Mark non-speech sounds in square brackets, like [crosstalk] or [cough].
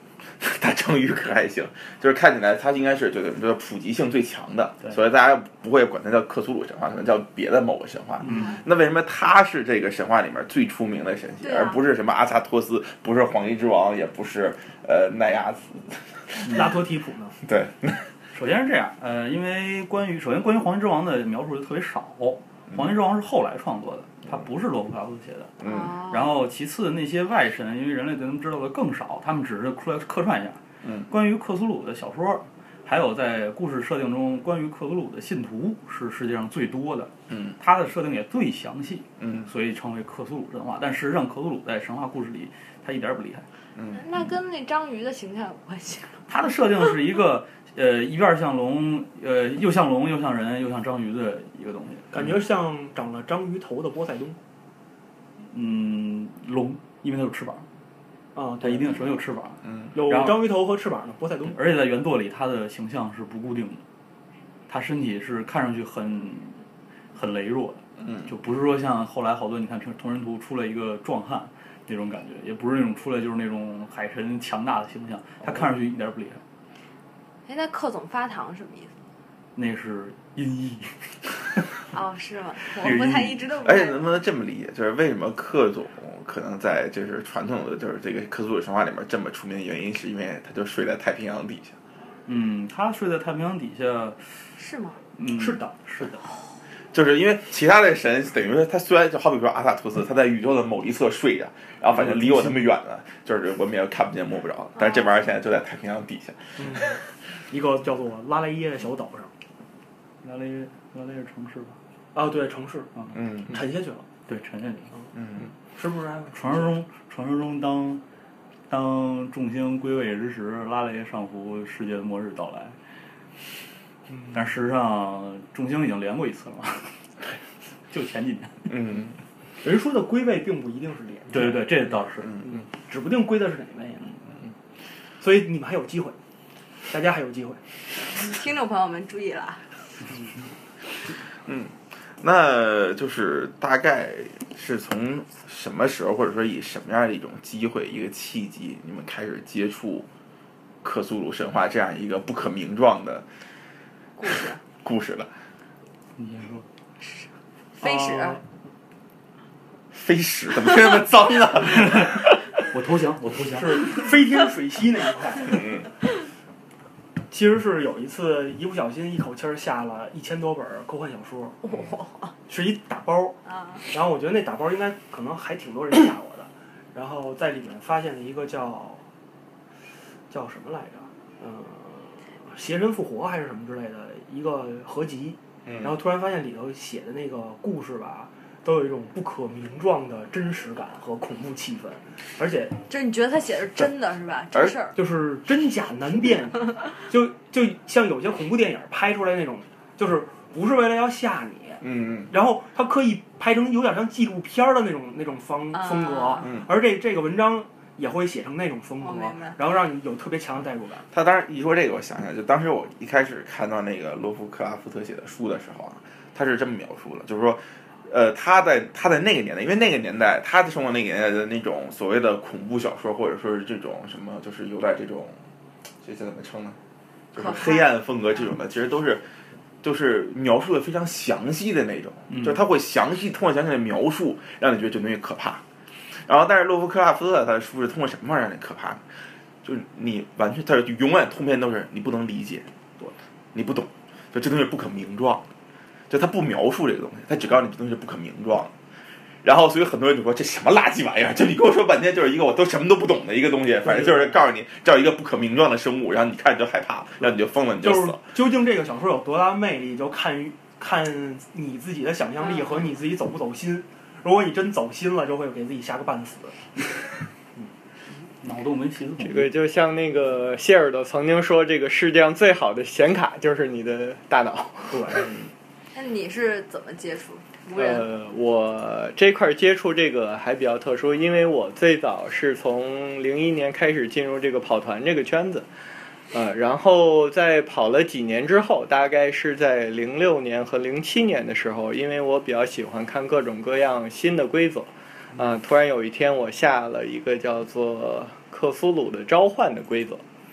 [laughs] 大章鱼可还行，就是看起来它应该是就是就是普及性最强的，对所以大家不会管它叫克苏鲁神话，可能叫别的某个神话。嗯那为什么它是这个神话里面最出名的神奇，嗯对啊而不是什么阿萨托斯，不是黄衣之王，也不是呃奈亚斯？拉托提普呢？对，首先是这样，呃，因为关于首先关于黄金之王的描述就特别少，黄金之王是后来创作的，它不是洛夫克拉夫写的。啊嗯哦然后其次那些外神，因为人类对他们知道的更少，他们只是客客串一下。嗯，关于克苏鲁的小说，还有在故事设定中关于克苏鲁的信徒是世界上最多的。嗯，它的设定也最详细，嗯，所以称为克苏鲁神话。但事实上，克苏鲁在神话故事里他一点儿也不厉害。那跟那章鱼的形象有关系吗？它的设定是 [laughs] 一个呃一边儿像龙，呃又像龙又像人又像章鱼的一个东西，感觉像长了章鱼头的波塞冬嗯龙，因为它有翅膀，啊，它对嗯一定首先有翅膀，嗯有然后章鱼头和翅膀的波塞冬。而且在原作里它的形象是不固定的，它身体是看上去很很羸弱的，嗯就不是说像后来好多你看同同人图出了一个壮汉那种感觉，也不是那种出来就是那种海神强大的形象，它看上去一点儿也不厉害，哎，那克总发糖什么意思？那是音 [laughs] 译。哦，是吗？我那个不太嗯意义一直都不哎而太且能不能这么理解，就是为什么克总可能在就是传统的就是这个克苏鲁神话里面这么出名的原因，是因为他就睡在太平洋底下。嗯，他睡在太平洋底下，是吗？嗯，是的，是的，就是因为其他的神等于说，他虽然就好比说阿萨图斯，他在宇宙的某一侧睡着，然后反正离我那么远了，就是我们也看不见摸不着。但是这玩意儿现在就在太平洋底下，嗯 [laughs] 一个叫做拉莱耶的小岛上。拉雷拉雷是城市吧？啊，对，城市啊，嗯沉下去了，对，沉下去。嗯，是不是啊还有？传说中，传说中当当众星归位之时，拉雷上浮，世界的末日到来。但事实上，众星已经连过一次了嘛， [laughs] 就前几年。嗯人说的归位并不一定是连，对对对，这倒是。指不定归的是哪位呢。啊嗯所以你们还有机会，大家还有机会。嗯听众朋友们注意了啊，那就是大概是从什么时候，或者说以什么样的一种机会、一个契机，你们开始接触克苏鲁神话这样一个不可名状的故事 [laughs] 故事了？你先说。飞史哦飞石怎么这么脏啊？ [laughs] 我投降，我投降。是飞天水西那一块。嗯其实是有一次一不小心一口气儿下了一千多本儿科幻小说，是一打包。啊，然后我觉得那打包应该可能还挺多人下我的，然后在里面发现了一个叫叫什么来着，嗯，邪神复活还是什么之类的一个合集。嗯然后突然发现里头写的那个故事吧，都有一种不可名状的真实感和恐怖气氛，而且就是你觉得他写的是真的是吧？哎而真事儿，就是真假难辨，就就像有些恐怖电影拍出来那种，就是不是为了要吓你，嗯然后他刻意拍成有点像纪录片儿的那种那种方啊风格，嗯，而这这个文章也会写成那种风格我明白，然后让你有特别强的代入感。他当时一说这个，我想想，就当时我一开始看到那个罗夫克拉夫特写的书的时候啊，他是这么描述的，就是说，呃，他在他在那个年代，因为那个年代他生活那个年代的那种所谓的恐怖小说，或者说是这种什么，就是有点这种，这这怎么称呢？就是黑暗风格这种的，其实都是。就是描述的非常详细的那种，嗯就是他会详细通过详细的描述，让你觉得这东西可怕。然后，但是洛夫克拉夫特他的书是通过什么方式让你可怕呢？就是你完全，他就永远通篇都是你不能理解，你不懂，就这东西不可名状，就他不描述这个东西，他只告诉你这东西是不可名状的。然后，所以很多人就说这什么垃圾玩意儿，就你跟我说半天就是一个我都什么都不懂的一个东西，反正就是告诉你这有一个不可名状的生物，然后你看你就害怕，然后你就疯了，你就死是了。究竟这个小说有多大魅力，就看看你自己的想象力和你自己走不走心。如果你真走心了，就会给自己吓个半死。脑洞没皮子这个就像那个谢耳朵曾经说，这个世界上最好的显卡就是你的大脑。对，那你是怎么接触无人？呃，我这块儿接触这个还比较特殊，因为我最早是从零一年开始进入这个跑团这个圈子，呃，然后在跑了几年之后，大概是在零六年和零七年的时候，因为我比较喜欢看各种各样新的规则，啊、突然有一天我下了一个叫做克苏鲁的召唤的规则。